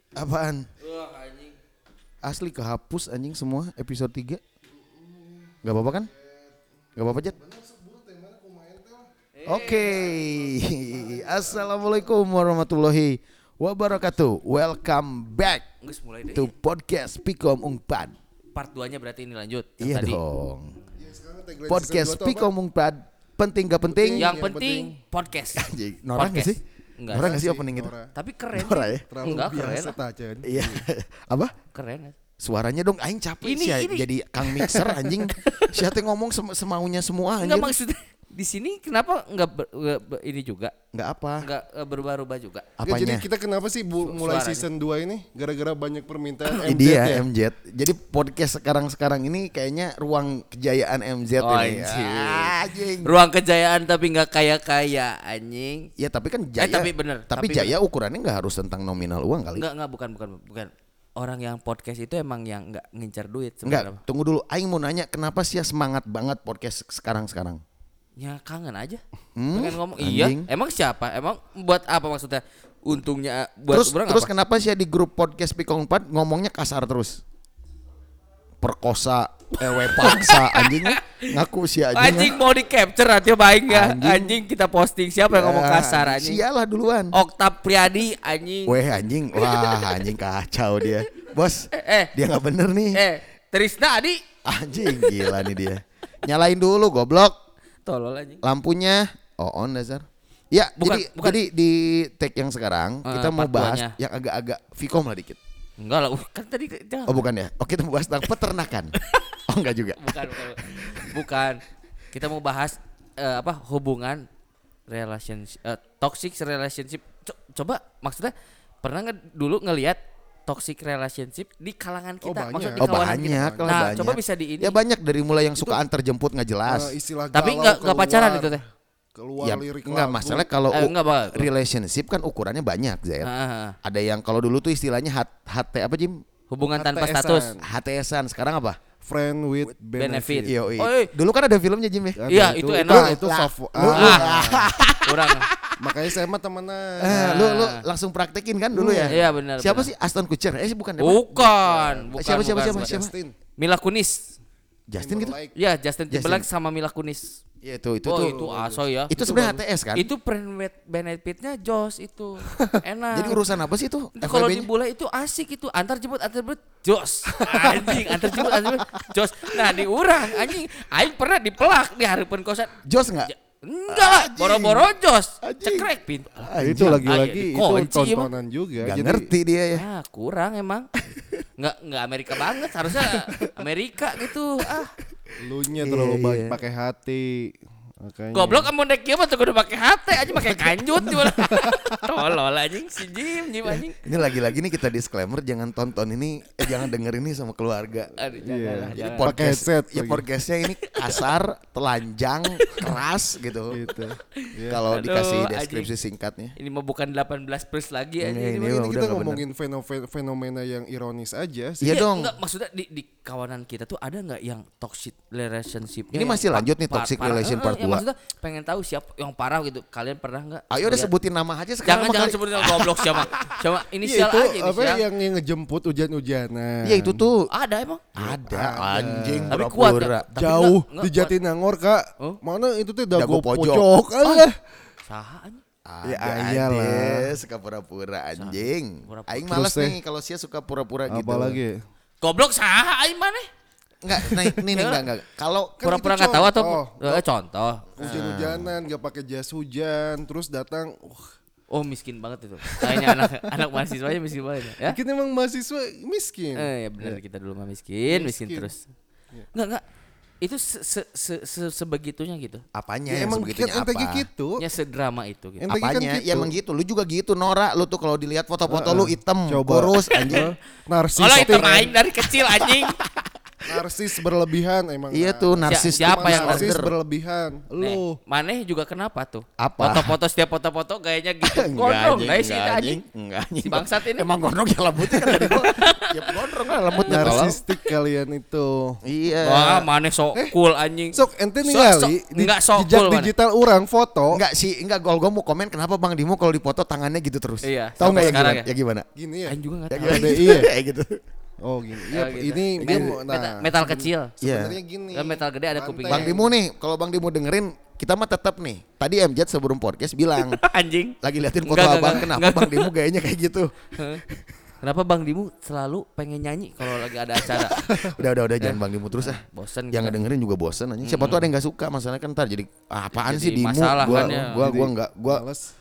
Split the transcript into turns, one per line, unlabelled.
Apaan?
Wah, anjing.
Asli kehapus anjing semua episode 3. Gak apa-apa kan? Gak apa-apa, Jet? Oke. Assalamualaikum warahmatullahi wabarakatuh. Welcome back
Nggak mulai deh.
to podcast Pikom Ungpad.
Part 2-nya berarti ini lanjut. Yang
Iya
tadi.
dong.
Yang Iya, sekarang tagline
Podcast
season dua tuh
Pikom Ungpad penting gak penting.
Iya, Yang
Yang
penting
penting.
podcast.
Anjing, Norak gak
Podcast.
sih?
Enggak.
Norak
apa?
gak sih opening gitu. itu?
Nora.
Tapi keren.
Norak ya?
Terlalu
Enggak, keren.
biasa
lah.
tajen.
Iya. Apa?
Keren. lah.
Suaranya dong aing capek
Ini,
sih ya,
ini.
jadi kang mixer anjing. Siapa ngomong sem- semaunya semua anjir.
Enggak maksudnya di sini kenapa enggak ber- enggak ber- ini juga?
Enggak apa.
Enggak eh, berubah-ubah juga.
Nggak,
Apanya?
jadi kita kenapa sih bu- mulai
suaranya.
season 2 ini gara-gara banyak permintaan
Ini
MZ
dia
ya?
MZ. Jadi podcast sekarang-sekarang ini kayaknya ruang kejayaan MZ
Oh,
ini.
anjing.
Ah, anjing.
Ruang kejayaan tapi enggak kaya-kaya anjing.
Ya tapi kan
Eh,
jaya.
tapi bener,
Tapi,
tapi
jaya ukurannya nggak harus tentang nominal uang kali.
Enggak, enggak bukan bukan bukan. Orang yang podcast itu emang yang enggak ngincer duit
Enggak,
sebenarnya.
tunggu dulu. Aing mau nanya kenapa sih ya semangat banget podcast sekarang-sekarang?
Ya kangen aja.
Hmm,
Pengen ngomong iya.
anjing.
Emang siapa? Emang buat apa maksudnya? Untungnya eh, buat
Terus
orang
terus
apa?
kenapa sih ya di grup podcast Pikong 4 ngomongnya kasar terus? Perkosa, ewe paksa anjing ngaku sih anjing.
Anjing mau di capture nanti baik nggak?
Anjing. Ya,
Anjing. kita posting siapa yang ngomong kasar anjing? Oh.
Sialah duluan.
Okta Priadi anjing.
Weh anjing, wah anjing kacau dia. Bos,
Eh, eh.
dia nggak bener nih.
Eh, Trisna Adi.
Anjing gila nih dia. Nyalain dulu goblok
Tolol anjing.
lampunya. Oh on dasar. Ya,
Bukan,
jadi
bukan.
jadi di tag yang sekarang
Eh,
kita mau
part
bahas
duanya.
yang agak-agak Vicom lah dikit.
Enggak lah, kan tadi jangan.
Oh bukan ya? Oh kita mau bahas tentang peternakan. Oh enggak juga.
bukan, bukan. Bukan. Kita mau bahas eh, apa? Hubungan relationship eh, toxic relationship. Co- coba maksudnya pernah nggak dulu ngelihat toxic relationship di kalangan
Oh,
kita
banyak.
maksudnya di
Oh
kawanan kita?
banyak lah
nah,
banyak.
coba bisa di ini.
Ya banyak dari mulai yang suka antar jemput nggak
Eh,
jelas.
istilah
Tapi
galau
nggak- nggak pacaran
keluar-
itu teh?
Keluar
ya
lirik
enggak
lagu.
masalah kalau
Eh,
u-
nggak bakal.
relationship kan ukurannya banyak, Zaid.
Ah, ah, ah.
Ada yang kalau dulu tuh istilahnya hat, HT apa Jim?
hubungan tanpa
HTS-an.
status.
HTSan sekarang apa?
Friend with
Benefit.
benefit.
Iya.
Yoi.
Oi.
Dulu kan ada filmnya Jim ya.
Ada
Iya, itu enak.
Nah, itu
Lah,
favo-
lu-
ah,
Kurang.
makanya saya mah temenan.
Eh, lu lu langsung praktekin kan dulu ya?
Iya, benar,
Siapa
benar. Oh.
sih Aston Kutcher? Eh bukan. apa?
Bukan, bukan.
siapa, siapa,
bukan,
siapa,
bukan.
siapa?
Justin.
Mila Kunis.
Justin gitu.
Timberlake.
Ya, Justin Timberlake
Justin.
sama Mila Kunis.
Iya itu itu
oh,
tuh.
itu asoy ya.
Itu sebenarnya HTS kan?
Itu brand with benefitnya Jos itu. Enak.
Jadi urusan apa sih itu?
Itu kalau
FWB-nya?
di bola itu asik itu antar jemput antar jemput jos anjing antar jemput antar jemput jos nah di urang anjing aing pernah dipelak di hari penkosan
Jos enggak?
Ja- enggak lah boro-boro jos
Anjing.
cekrek pintu
Ah, itu
Ah, iya,
lagi-lagi itu
dikunci, emang.
tontonan juga.
Enggak
Jadi
ngerti dia ya.
Ah, kurang emang. Nggak nggak Amerika banget, harusnya Amerika gitu. Ah,
lu nya
Iya,
terlalu banyak
iya.
pakai hati. Makanya.
goblok kamu naik kieu mah tuh kudu pakai hate aja pakai kanjut gimana. Tolol anjing si Jim, Jim anjing.
Ini lagi-lagi nih kita disclaimer jangan tonton ini, eh, jangan denger ini sama keluarga.
Aduh, jangan lah,
Jadi
jangan.
Pakai
podcast,
headset
ya
lagi.
podcastnya ini kasar, telanjang, keras gitu.
gitu. Iya.
Kalau
Aduh,
dikasih
anjing.
deskripsi singkatnya.
Ini mah bukan 18 plus lagi
Ini,
anjing.
ini
Iya, Ini
Iya, udah
kita
nggak bener.
ngomongin fenomena, fenomena yang ironis aja sih.
Iya dong.
Enggak, maksudnya di, di kawanan kita tuh ada nggak yang toxic relationship?
Ini masih lanjut nih, toxic relation part dua.
ya maksudnya pengen tahu siapa yang parah gitu. Kalian pernah nggak?
Ayo udah
ngeliat-
sebutin nama aja sekarang.
Iya.
kan-
Jangan jangan
makanya-
sebutin goblok siapa. Siapa
Iya
inisial
itu
aja
apa
ya?
inisial.
yang, yang ngejemput hujan-hujanan.
Iya itu tuh
Ada emang?
ada
Iya.
anjing
Tapi
pura-pura.
kuat nggak? Tapi
jauh
nggak- nggak
di Jatinangor kak.
Oh.
Mana itu tuh
Dago
dago,
pojok. Ah,
pojok. alah.
Saha anjing.
Ada
Ya, ayalah.
aja, suka pura-pura anjing.
Pura-pura.
Aing malas
Terus deh.
nih kalau sia suka pura-pura gitu.
Apalagi
Goblok saha aing mana?
Enggak, nah, nih nih enggak enggak. Kalau
Kan
Pura-pura
itu
nggak tahu atau
contoh.
Eh, contoh.
hujan-hujanan gak pakai jas hujan terus datang. Uh,
Oh miskin banget itu. Kayaknya anak anak mahasiswanya miskin banget ya.
Kita emang mahasiswa miskin.
Eh ya
Iya.
benar kita dulu mah miskin, miskin,
Miskin.
terus. Enggak enggak. Itu se, se, se, se- sebegitunya gitu.
apanya
Ya,
yang
emang kan
sebegitunya apa?
entah gitu.
Ya sedrama itu gitu.
Yang tadi kan
Apanya?
gitu.
Ya emang gitu. Lu juga gitu Nora, lu tuh kalau dilihat foto-foto lu item,
Eh, Coba. Eh,
kurus anjing.
Narsis. kan,
Kalau itu main dari kecil anjing.
narsis berlebihan emang.
Iya
Kak.
tuh narsis
siapa
tuh
yang
disorder.
narsis berlebihan?
Eh. Nah,
Nih,
Lu.
Maneh juga kenapa tuh?
Apa?
Foto-foto setiap foto-foto gayanya gitu.
Enggak
Gondrong,
anjing,
guys, sih
enggak
anjing.
Enggak anjing.
Si bangsat ini.
Emang gondrong ya lembutnya kan dari gua. Ya gondrong lah lembutnya tolong.
Narsistik kalian itu.
Iya.
Wah, Maneh sok
Eh,
cool anjing.
Sok ente nih
Sok,
kali
sok.
di
Enggak, sok
jejak
cool, Wan.
digital orang foto
Enggak sih, enggak gol gua mau komen kenapa Bang Dimo kalau dipoto tangannya gitu terus.
Iya,
Tahu
sampai
enggak ya
sekarang
gimana? Ya,
ya?
gimana?
gini ya.
Anjing juga enggak
Ya
tahu.
gimana?
Ada iya.
Kayak gitu.
Oh gini.
Oh,
Iya,
gitu.
ini dia mau- nah,
Metal, metal kecil.
Iya.
sebenarnya gini.
Kan metal gede ada kupingnya.
Bang Dimo nih, kalau Bang Dimo dengerin kita mah tetap nih. Tadi MJ sebelum podcast bilang
anjing.
lagi liatin foto
Enggak, enggak,
abang
enggak,
kenapa
enggak.
Bang Dimo gayanya kayak gitu.
Heh. Kenapa Bang Dimu selalu pengen nyanyi kalau lagi ada acara?
Udah udah udah jangan Bang Dimo terus ah.
Bosen gitu.
Yang
kita.
dengerin juga bosen anjing. Siapa tuh ada yang gak suka masalahnya kan ntar jadi ah, apaan
Jadi
sih Dimo?
masalah
Gua
kan ya.
gua gua enggak gua
Males.